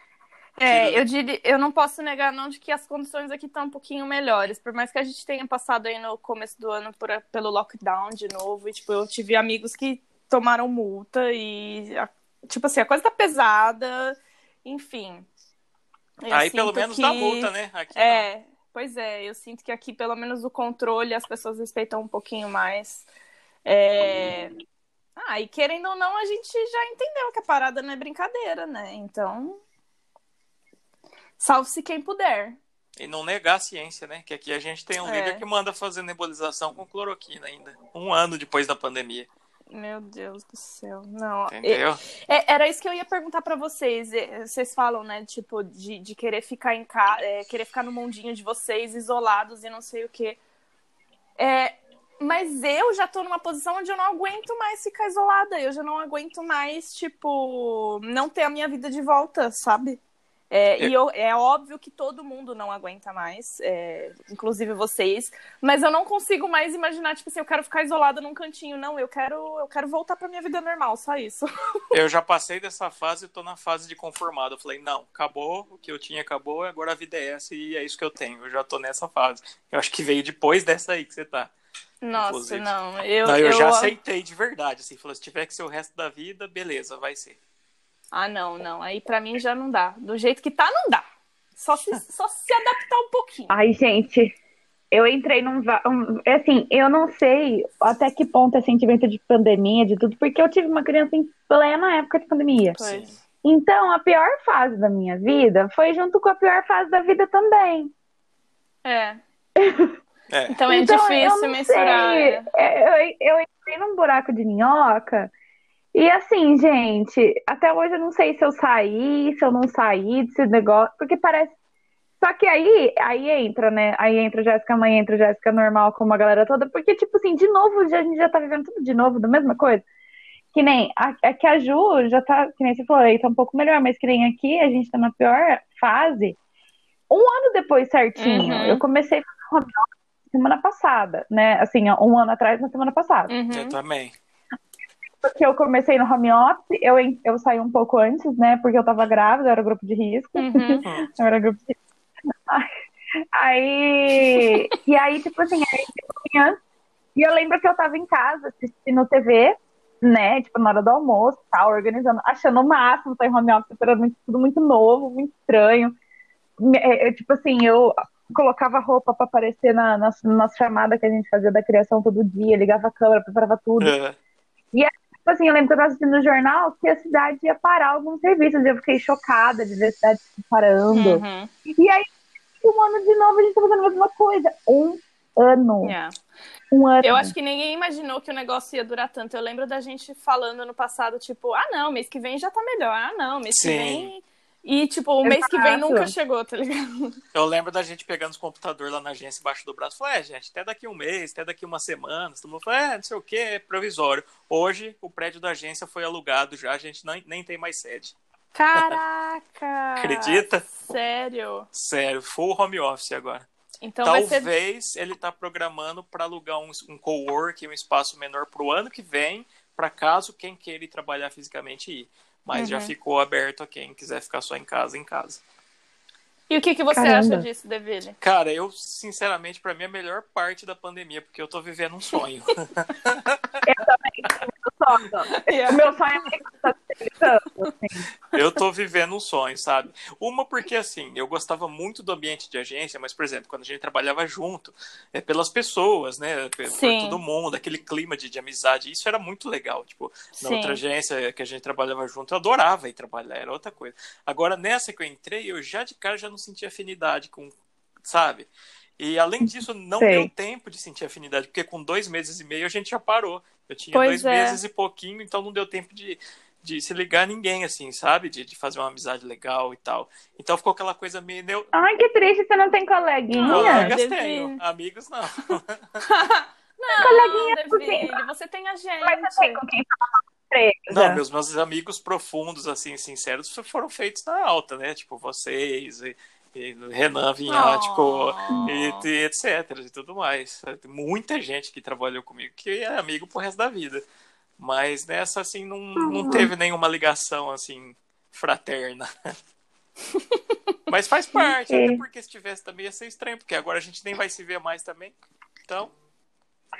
É, Tira- eu diria, eu não posso negar não de que as condições aqui estão um pouquinho melhores, por mais que a gente tenha passado aí no começo do ano por- pelo lockdown de novo, e tipo, eu tive amigos que tomaram multa e a- tipo assim, a coisa tá pesada, enfim. Eu Aí sinto pelo menos que- dá multa, né? Aqui não. É, pois é, eu sinto que aqui pelo menos o controle as pessoas respeitam um pouquinho mais. É... Ah, e querendo ou não, a gente já entendeu que a parada não é brincadeira, né? Então. Salve-se quem puder. E não negar a ciência, né? Que aqui a gente tem um É. líder que manda fazer nebulização com cloroquina ainda. Um ano depois da pandemia. Meu Deus do céu. Não. Entendeu? É, era isso que eu ia perguntar pra vocês. É, Vocês falam, né, tipo, de, de querer ficar em casa, querer ficar no mundinho de vocês, isolados e não sei o quê. É, mas eu já tô numa posição onde eu não aguento mais ficar isolada. Eu já não aguento mais, tipo, não ter a minha vida de volta, sabe? É, E eu, é óbvio que todo mundo não aguenta mais, é, inclusive vocês. Mas eu não consigo mais imaginar, tipo assim, eu quero ficar isolada num cantinho. Não, eu quero, eu quero voltar pra minha vida normal, só isso. Eu já passei dessa fase e tô na fase de conformado. Eu falei, não, acabou, o que eu tinha acabou, agora a vida é essa e é isso que eu tenho. Eu já tô nessa fase. Eu acho que veio depois dessa aí que você tá. Nossa, inclusive. não. Eu, não, eu, eu já aceitei de verdade, assim, falou, se tiver que ser o resto da vida, beleza, vai ser. Ah, não, não. Aí pra mim já não dá. Do jeito que tá, não dá. Só se, só se adaptar um pouquinho. Ai, gente, eu entrei num. va- um- Assim, eu não sei até que ponto é sentimento de pandemia, de tudo, porque eu tive uma criança em plena época de pandemia. Pois. Sim. Então, a pior fase da minha vida foi junto com a pior fase da vida também. É. É. Então é Então, eu difícil não mensurar. sei. é. É, Eu, eu entrei num buraco de minhoca. E assim, gente, até hoje eu não sei se eu saí, se eu não saí desse negócio, porque parece. Só que aí, aí entra, né? Aí entra o Jéssica Mãe, entra o Jéssica normal com uma galera toda, porque, tipo assim, de novo, já- a gente já tá vivendo tudo de novo, da mesma coisa. Que nem a, é que a Ju já tá, que nem você falou, aí tá um pouco melhor, mas que nem aqui, a gente tá na pior fase. Um ano depois certinho, Uhum. eu comecei a fazer home office semana passada, né? Assim, ó, um ano atrás, na semana passada Eu Uhum. também. porque eu comecei no home office, eu, en- eu saí um pouco antes, né? Porque eu tava grávida, eu era grupo de risco. Uhum. Hum. Eu era grupo de risco. Aí. e aí, tipo assim, aí eu fui antes. E eu lembro que eu tava em casa assistindo TV, né? Tipo, na hora do almoço e tal, organizando, achando o máximo, tá em home office, era muito- tudo muito novo, muito estranho. Me- é, é, tipo assim, eu colocava roupa pra aparecer na, nas nas chamadas que a gente fazia da criação todo dia, ligava a câmera, preparava tudo. É. Tipo assim, eu lembro que eu tava assistindo no jornal que a cidade ia parar alguns serviços. e Eu fiquei chocada de ver a cidade parando. Uhum. E aí, um ano de novo, a gente tá fazendo a mesma coisa. Um ano. Yeah. Um ano. uhum. É. Eu acho que ninguém imaginou que o negócio ia durar tanto. Eu lembro da gente falando no passado, tipo, ah, não, mês que vem já tá melhor. Ah, não, mês que Sim. vem. E, tipo, o mês que vem Exato. nunca chegou, tá ligado? Eu lembro da gente pegando os computadores lá na agência embaixo do braço. Falei, é, gente, até daqui um mês, até daqui uma semana. Todo mundo falou, é, não sei o que, é provisório. Hoje, o prédio da agência foi alugado já, a gente nem, nem tem mais sede. Caraca! Acredita? Sério? Sério, full home office agora. Então vai ser. Talvez ele tá programando para alugar um, um coworking, um espaço menor pro ano que vem, para caso quem queira ir trabalhar fisicamente ir. Mas já Uhum. ficou aberto a quem quiser ficar só em casa, em casa. E o que, que você Caramba. acha disso, Deville? Cara, eu, sinceramente, pra mim, é a melhor parte da pandemia, porque eu tô vivendo um sonho. O meu sonho é que tá se assim. eu tô vivendo um sonho, sabe? Uma porque, assim, eu gostava muito do ambiente de agência, mas, por exemplo, quando a gente trabalhava junto, é pelas pessoas, né? Por Sim. todo mundo, aquele clima de, de amizade, isso era muito legal. Tipo, na Sim. outra agência que a gente trabalhava junto, eu adorava ir trabalhar, era outra coisa. Agora, nessa que eu entrei, eu já de cara já não senti afinidade com, sabe? E além disso, não Sei. deu tempo de sentir afinidade, porque com dois meses e meio a gente já parou. Eu tinha Pois dois é. meses e pouquinho, então não deu tempo de, de se ligar a ninguém, assim, sabe? De, de fazer uma amizade legal e tal. Então ficou aquela coisa meio. Neu... Ai, que triste, você não tem coleguinha. Colega. Colegas deve- tenho, amigos não. Não, Deville, você tem a gente. Mas não tem com quem falar treta. Não, meus, meus amigos profundos, assim, sinceros, foram feitos na alta, né? Tipo, vocês, e, e Renan Vinhá, Oh. tipo, e, e etc. E tudo mais. Muita gente que trabalhou comigo que é amigo pro resto da vida. Mas nessa, assim, não, não teve nenhuma ligação, assim, fraterna. Mas faz parte, Ok. até porque se tivesse também ia ser estranho, porque agora a gente nem vai se ver mais também. Então,